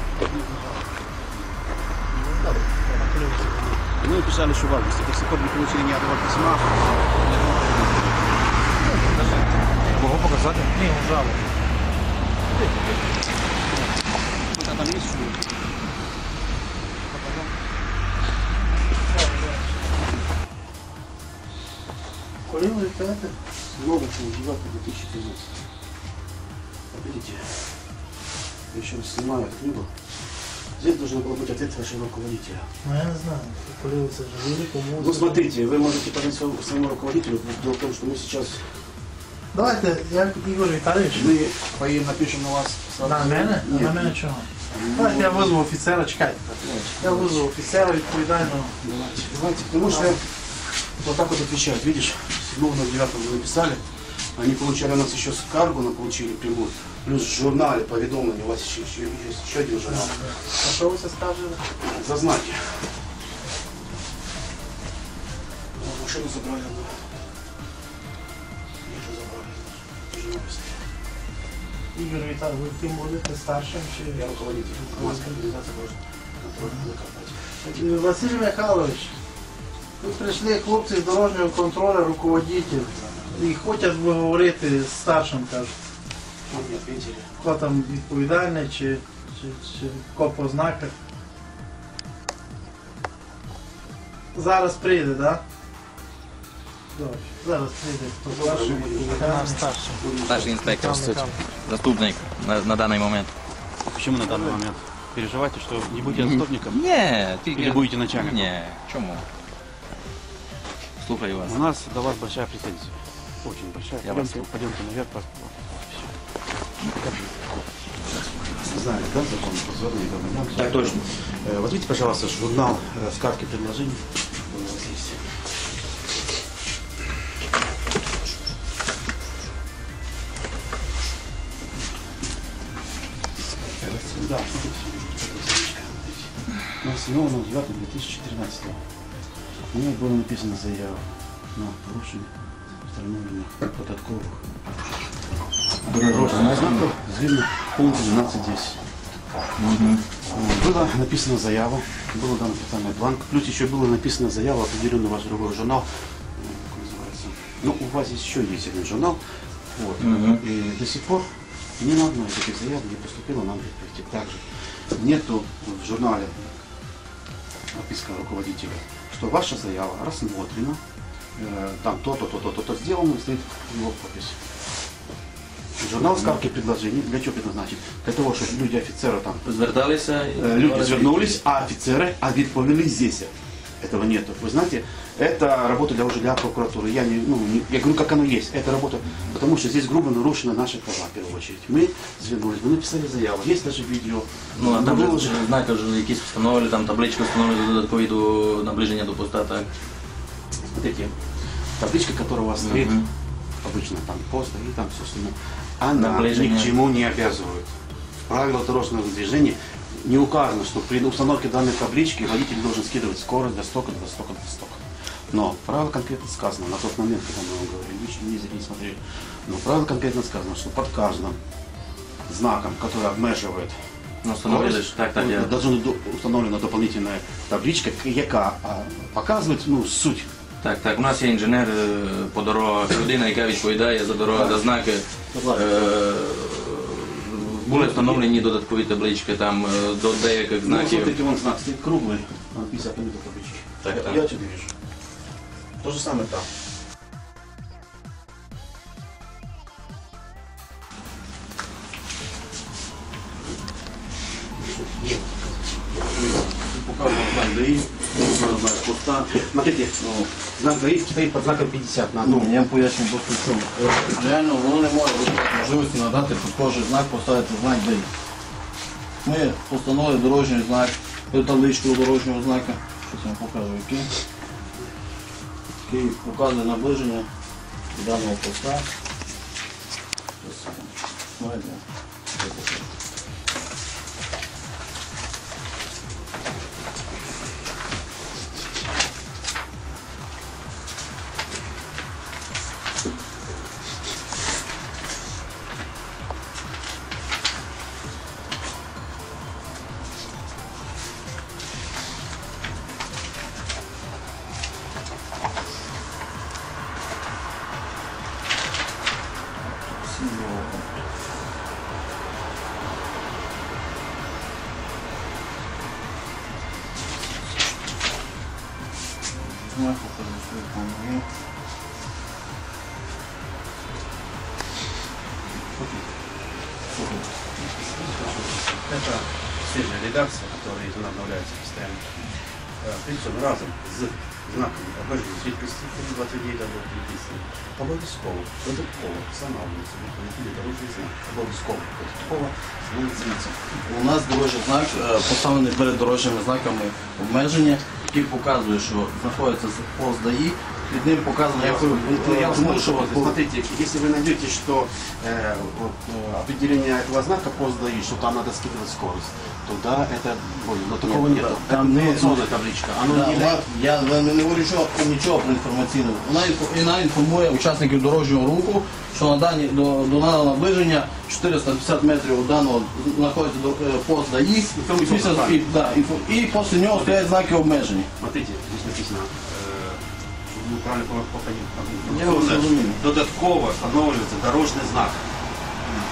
Писали еще в августе. До сих пор не получили ни одного письма. Кого показати? Ні, жало. Вот там есть что Коли ви летаєте? Много чего 9 2014. Вот видите, я еще раз снимаю книгу. Здесь должен был быть ответ вашего руководителя. Ну, я не знаю. Ну, смотрите, вы можете подать своему, своему руководителю. Дело в том, что мы сейчас... Давайте, я Ігор Віталійович. Ми поїм напишемо на вас. сразу. На меня Ні. На мене чого? Давайте я вызову офицера, чекайте. Я визву офіцера відповідального. Давайте, давайте, потому что вот так вот отвечают, видишь, 7 на 9 вы написали. Они получали у нас еще скаргу, на получили прямую, плюс в журнале повідомлення, у вас еще еще є ще один журнал. А що ви це? За знаки. Ну, машину забрали. Їжу забрали. Журналісти. Ігор Віталій, ви тим будете старшим чи... Я руководитель. Громадська організація може контроль закопати. Э, Василь Михайлович, тут прийшли хлопці з дорожнього контролю, руководитель. І хочеш би говорити з старшим, кажуть, ну, хто там відповідальний чи, чи, чи хто по знаках. Зараз прийде, так? Да? Добре, зараз прийде хто ну, старший відповідальний. старший. Інспектор, заступник на, на даний момент. Почему на данный момент? Переживайте, что не будете заступником. Не, ты... Или будете начальником? Не, чему? Слухаю вас. У нас до вас большая претензия. Очень большая. Я пойдемте, вас- пойдемте наверх. пос- Знали, да, закон позорный громадян? Так точно. Э, Вот видите, пожалуйста, журнал э, с карты предложений. У вас есть. Да, смотрите, эта страничка, смотрите. У нас 7 9 2014 У меня было написано заява на порушення встановлення податкових дорожніх знаків згідно пункту 12.10. Было написано заява, было дано официальный бланк, плюс еще было написано заява, определен у вас другой журнал, как называется. Ну, у вас еще есть один журнал, вот. Угу. И до сих пор ни на одной из этих заяв не поступило нам предприятие. Также нету в журнале описка руководителя, что ваша заява рассмотрена, Э, там то-то, то-то, то-то сделано, стоит его подпись. Журнал скарки предложений для чего предназначен? Для того, чтобы люди офицеры там... Э, Звертались, а, люди звернулись, а офицеры а ответповели здесь. Этого нету. Вы знаете, это работа для уже для прокуратуры. Я, не, ну, не, я говорю, как оно есть. Это работа, потому что здесь грубо нарушены наши права, в первую очередь. Мы звернулись, мы написали заяву, есть даже видео. Ну, а там же вже... знаки вже якісь установили, там табличку установили, додаткові до наближення до пуста, так? Такі табличка, которая у вас стоит, Мгм. обычно там пост и там все остальное, она ни к чему не обязывает. В правилах дорожного движения не указано, что при установке данной таблички водитель должен скидывать скорость до столько, до столько, до столько. Но правило конкретно сказано, на тот момент, когда мы вам говорили, вы еще не не смотрели, но правило конкретно сказано, что под каждым знаком, который обмеживает Ну, ж, так, так, должна установлена дополнительна табличка, яка а, показує ну, суть Так, так, у нас є інженер е, по дорогах, людина, яка відповідає за дороги, за знаки. Е, Були встановлені додаткові таблички там е, до деяких Ну, знаків. смотрите, вон знак стоит круглый, а 50 минут таблички. Так, так. я отсюда вижу. То же самое там. Смотрите, ну, знак ДАИ стоит под знаком 50 на одном. Ну, я поясню просто в Реально воно не може бути можливості надати під кожен знак поставити знак ДАІ. Ми постановили дорожній знак, табличку дорожнього знака, що я вам покажу, який, який показує наближення даного поста. Ось, покажу свою помогу. Это свежая редакция, которая обновляется постоянно. Э, Причем разом з знаками обмеження швидкості 29 або 30 обов'язково додатково встановлюється відповідний дорожній знак. Обов'язково додатково встановлюється. У нас дорожній знак е, поставлений перед дорожніми знаками обмеження, який показує, що знаходиться пост ДАІ, перед ним показано, я, какой был я возможно, вот, смотрите, если вы найдете, что э, вот, э, определение этого знака поздно и что там надо скидывать скорость, то да, это более, но такого нет. нету. Там не зона табличка. Оно да, не... Я, я не говорю что ничего про інформаційну. Вона, вона інформує учасників дорожнього руху, що на дані, до, до даного наближення 450 метров від даного знаходиться до, е, пост до и і, після, і, да, і, і після нього стоять знаки обмеження. Смотрите, здесь написано. Додатково встановлюється дорожний знак.